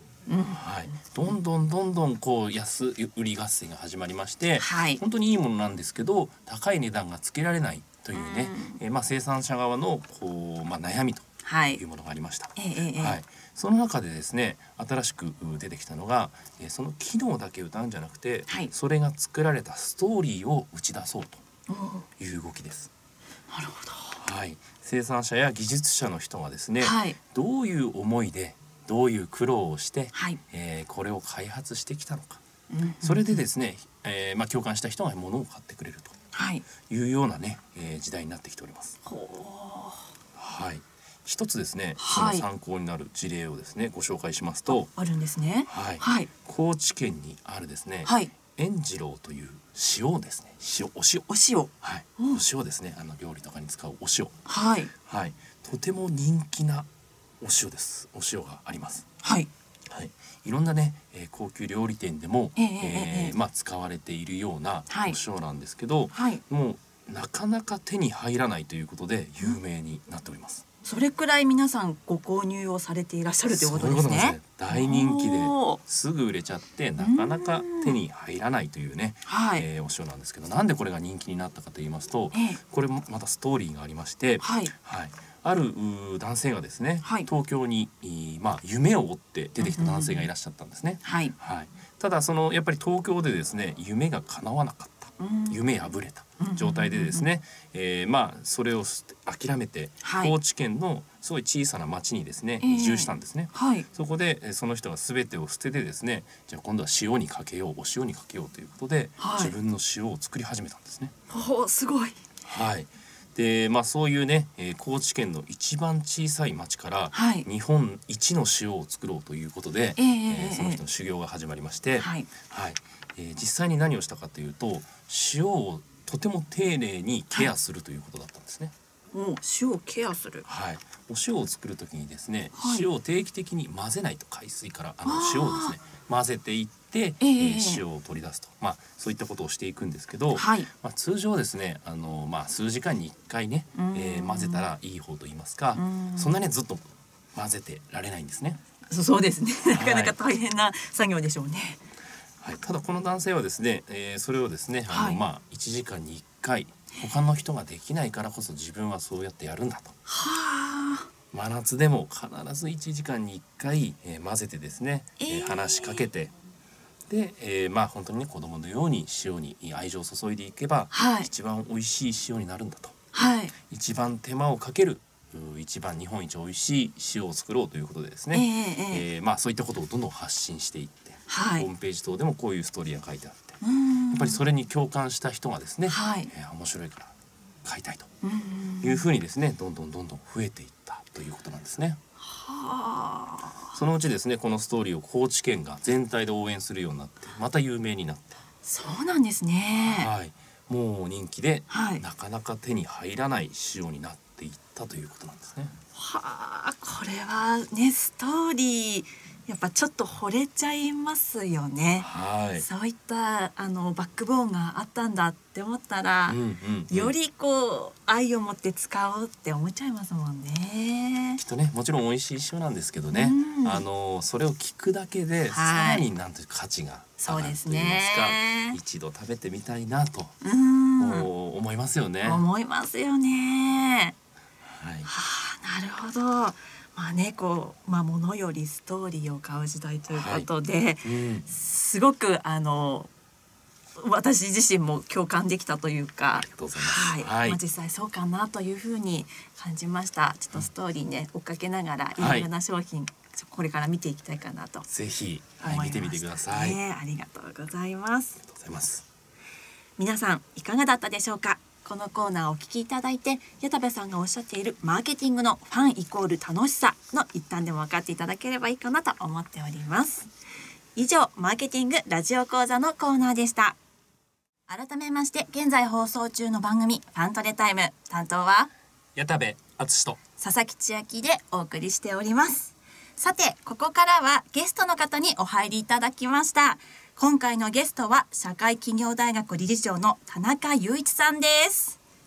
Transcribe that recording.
うん。はい、どんどんどんどんこう安売り合戦が始まりまして、はい本当にいいものなんですけど高い値段がつけられないというね、えーまあ、生産者側のこう、まあ、悩みとはいいう。ものがありました。ええええはい、その中でですね新しく出てきたのが、えーその機能だけ歌うんじゃなくて、はいそれが作られたストーリーを打ち出そうという動きです。なるほど。はい、生産者や技術者の人がですね、はいどういう思いでどういう苦労をして、はい。えーこれを開発してきたのかうんそれでですね、えーまあ、共感した人が物を買ってくれるはい。というようなね、えー時代になってきております。ほはい、一つですね、はい。その参考になる事例をですねご紹介しますと、うあるんですね。はい。はい。高知県にあるですね、はい。塩次郎という塩ですね。塩お塩。お塩。はい、うん。お塩ですね。あの料理とかに使うお塩。はい。はい。とても人気なお塩です。お塩があります。はい。はい、いろんなね、えー高級料理店でも、ええええええ。えーまあ使われているようなはい。お塩なんですけど、はい。もうなかなか手に入らないということで有名になっております。それくらい皆さんご購入をされていらっしゃるということですね。大人気ですぐ売れちゃってなかなか手に入らないというね、はい、えーお塩なんですけど、なんでこれが人気になったかと言いますと、ええ。これもまたストーリーがありまして、はい。はい、ある男性がですね、はい。東京にまあ夢を追って出てきた男性がいらっしゃったんですね。はい。はい、ただそのやっぱり東京でですね夢が叶わなかった。うん夢破れた状態でですね、えーまあそれを諦めて、はい。高知県のすごい小さな町にですねええ。移住したんですね。はい。そこでえーその人が全てを捨ててですねじゃあ今度は塩にかけようお塩にかけようということで、はい。自分の塩を作り始めたんですね。すごい。はいでまあ、そういうね、えー高知県の一番小さい町から、はい。日本一の塩を作ろうということで、えええええーその人の修行が始まりまして、はい。はい。えー実際に何をしたかというと塩をとても丁寧にケアするということだったんですね。もう塩をケアする。はい、お塩を作る時にですね、はい。塩を定期的に混ぜないと海水からあの塩をですね混ぜていって、えええーええ塩を取り出すと、まあ、そういったことをしていくんですけど、はい。まあ、通常ですねあの、まあ、数時間に1回ね、えー混ぜたらいい方と言いますかそんなにずっと混ぜてられないんですね。そそうですね。い。なかなか大変な作業でしょうね。はい、ただこの男性はですね、えーそれをですねあの、はい。まあ、1時間に1回他の人ができないからこそ自分はそうやってやるんだと。はあ。真夏でも必ず1時間に1回、えー混ぜてですね、えーえー。話しかけてで、えーまあ本当にね子供のように塩に愛情を注いでいけば、はい。一番美味しい塩になるんだと。はい。一番手間をかける一番日本一美味しい塩を作ろうということでですええね、ええ。えーまあそういったことをどんどん発信していって、はい。ホームページ等でもこういうストーリーが書いてあって、やっぱりそれに共感した人がですね、はい。えー面白いから買いたいというふうにですねどんどんどんどん増えていったということなんですね。はあ。そのうちですねこのストーリーを高知県が全体で応援するようになってまた有名になって、そうなんですね。はい、もう人気で、はい。なかなか手に入らない塩になっていったということなんですね。はあこれはねストーリーやっぱちょっと惚れちゃいますよね、はい、そういったあのバックボーンがあったんだって思ったら、うんうんうん。よりこう愛を持って使おうって思っちゃいますもんね。きっとねもちろん美味しい塩なんですけどね、うん。あのそれを聞くだけでさはい。らになんていうか価値が上がるといいますすね。か一度食べてみたいなと、うん。思いますよね。は思いますよね。い、はあなるほどまあねこうまあ物よりストーリーを買う時代ということで、うん、すごくあの私自身も共感できたというか。はい、はい。まあ、実際そうかなというふうに感じました。ちょっとストーリーね追っかけながらいはい。ろいろな商品、これから見ていきたいかなとぜひ、はい、見てみてください。ありがとうございます。皆さんいかがだったでしょうか？このコーナーをお聞きいただいて矢田部さんがおっしゃっているマーケティングのファンイコール楽しさの一端でも分かっていただければいいかなと思っております。以上マーケティングラジオ講座のコーナーでした。改めまして現在放送中の番組ファントレタイム。担当は矢田部敦と佐々木千秋でお送りしております。さてここからはゲストの方にお入りいただきました今回のゲストは社会企業大学理事長の田中雄一さんです